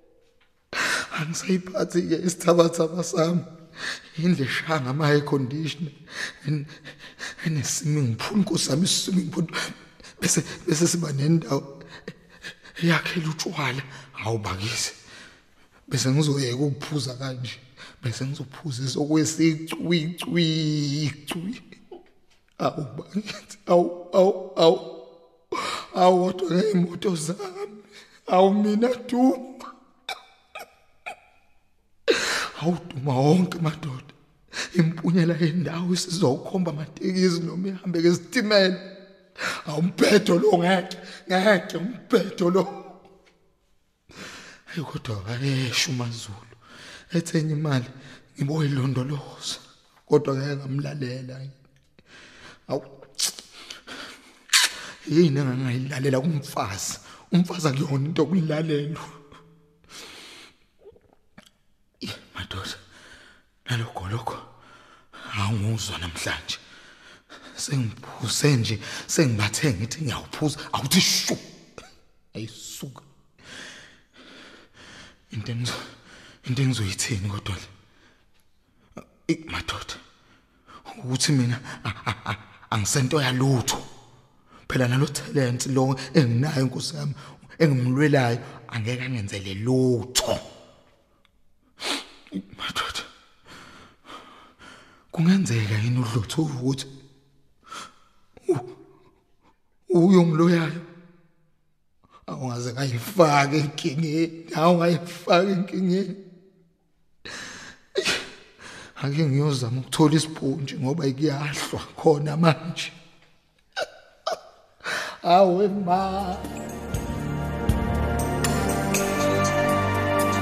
angisayiphathi-ke isithabathaba sami indleshanga ama-air conditioner En- ene-swimming pool nkosi yami i-swimming pool bese bese siba nendawo yakhela utshwala awubakise bese ngizoyeka ukuphuza kanje bese ngizophuza esokwesicwicwicwi awubakithi awu awu awu awu kodwa ngey'moto zami awu mina duma awuduma wonke madoda impunyela yendawo isizokhomba amatekisi noma ihambe ngezitimela awumbhedo lo ngeke ngeke umbhedo lo hayi kodwa akesho umazulu ethenye imali ngiboyilondoloza kodwa ngeke ngamlalela awu yini engangayilalela kumfazi umfazi akuyona into okulalelwa madoda nalokho lokho anguzwa namhlanje sengiphuze nje sengibathe ngithi ngiyawuphuza awuthi shu ayisuka into engizo- into engizoyithini kodwa le Eh, madoda ukuthi mina a- a- a- angisento yalutho phela nalo talent lo enginayo inkosi yami engimlwelayo angeke angenzele lutho Eh, madoda kungenzeka yini udlutho ukuthi uyongiloyayo awungaze ngayifaka enkingeni awungayifaka enkingeni ake ngiyozama ukuthola isibhunji ngoba ikuyahlwa khona manje awe ma